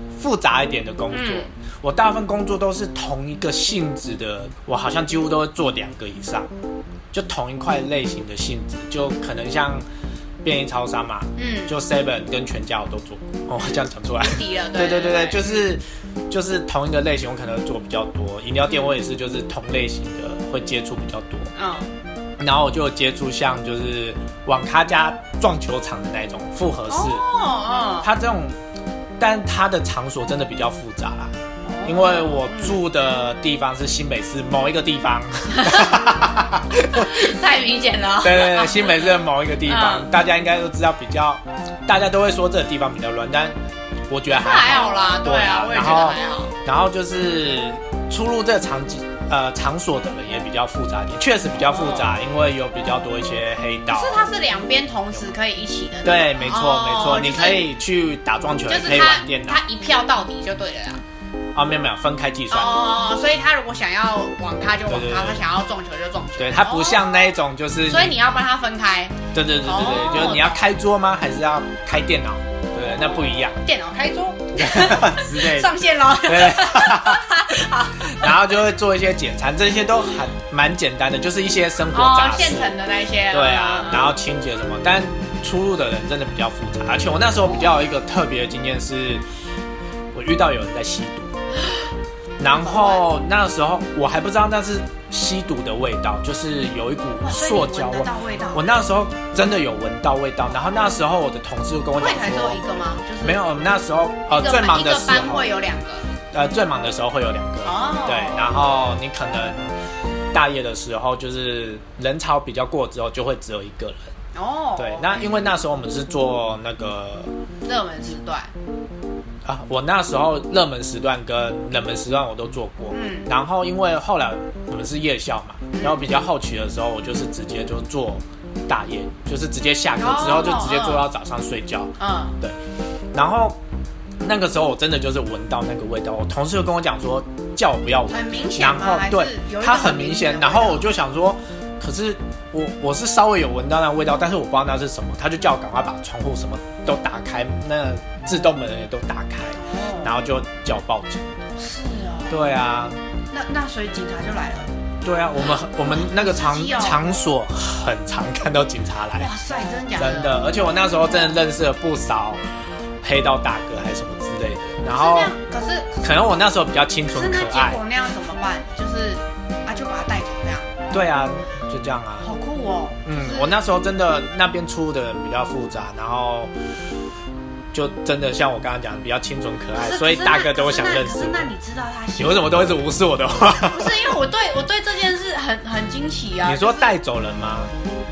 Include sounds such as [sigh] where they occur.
复杂一点的工作。嗯我大部分工作都是同一个性质的，我好像几乎都会做两个以上，就同一块类型的性质，就可能像便利超商嘛，嗯，就 Seven 跟全家我都做过。哦， [laughs] 我这样讲出来。低了，对对对对对，对，就是就是同一个类型，我可能会做比较多。饮料店我也是，就是同类型的会接触比较多。嗯，然后我就有接触像就是网咖加撞球场的那种复合式，哦，它这种，但它的场所真的比较复杂啦。嗯，因为我住的地方是新北市某一个地 [laughs] 方，太明显了，对对对，新北市的某一个地方，嗯大家应该都知道，比较大家都会说这个地方比较乱，但我觉得那还还好好啦，对啊，我也然觉得后还好，然后就是出入这个场景呃场所的人也比较复杂一点，确实比较复杂，因为有比较多一些黑道。哦啊是它是两边同时可以一起的，对，没错、哦没错，就是你可以去打撞球，就也可是以玩电脑它。它一票到底就对了啦，啊，没有没有，分开计算。哦，所以他如果想要网咖就网对对咖，对他想要撞球就撞球，对，它不像那一种就是，哦，所以你要帮他分开，对对对对哦对，就是你要开桌吗？还是要开电脑？对，那不一样电脑开桌之类 [laughs] 的。上线喽，对， [laughs] 然后就会做一些简餐，这些都很蛮简单的，就是一些生活哦杂，事。现成的那些，对啊嗯，然后清洁什么，但出入的人真的比较复杂，而且我那时候比较有一个特别的经验是，我遇到有人在吸毒，然后那时候我还不知道那是吸毒的味道，就是有一股哇哦所以你塑胶闻味得。到味道，我那时候真的有闻到味道，然后那时候我的同事就跟我讲会才只有一说，个吗？就是没有，我们那时候呃一个最班忙的一个时班候会，有两个呃最忙的时候会有两个，哦，对，然后你可能大夜的时候就是人潮比较过之后就会只有一个人。哦，对，那因为那时候我们是做那个热门时段，啊，我那时候热门时段跟冷门时段我都做过，嗯然后因为后来我们是夜校嘛，然后比较好奇的时候，我就是直接就做大夜，就是直接下课之后哦就直接做到早上睡觉，嗯，对，然后那个时候我真的就是闻到那个味道，我同事就跟我讲说叫我不要闻，很明显然吗，后还是对有一个它很明显，的然味后道我就想说，可是我我是稍微有闻到那味道，但是我不知道那是什么，他就叫我赶快把窗户什么都打开，那自动门也都打开，哦嗯然后就叫我报警。是哦，对啊，那那所以警察就来了，对啊，我们我们那个场好刺激哦场所很常看到警察来哇，塞，真的假哎真的，而且我那时候真的认识了不少黑道大哥还是什么之类的，然后是这样可是可能我那时候比较清可是纯那可结爱，果那样怎么办？就是啊，就把他带走这样，对啊，就这样啊。好酷哦。嗯就是，我那时候真的那边出入的人比较复杂，然后就真的像我刚刚讲，比较清纯可可爱，是哎所以大哥都想认可识是那可是那可是那我。你知道他你喜为什么都一直无视我的话？不是因为我对我对这件事很很惊奇啊。你说就是带走人吗？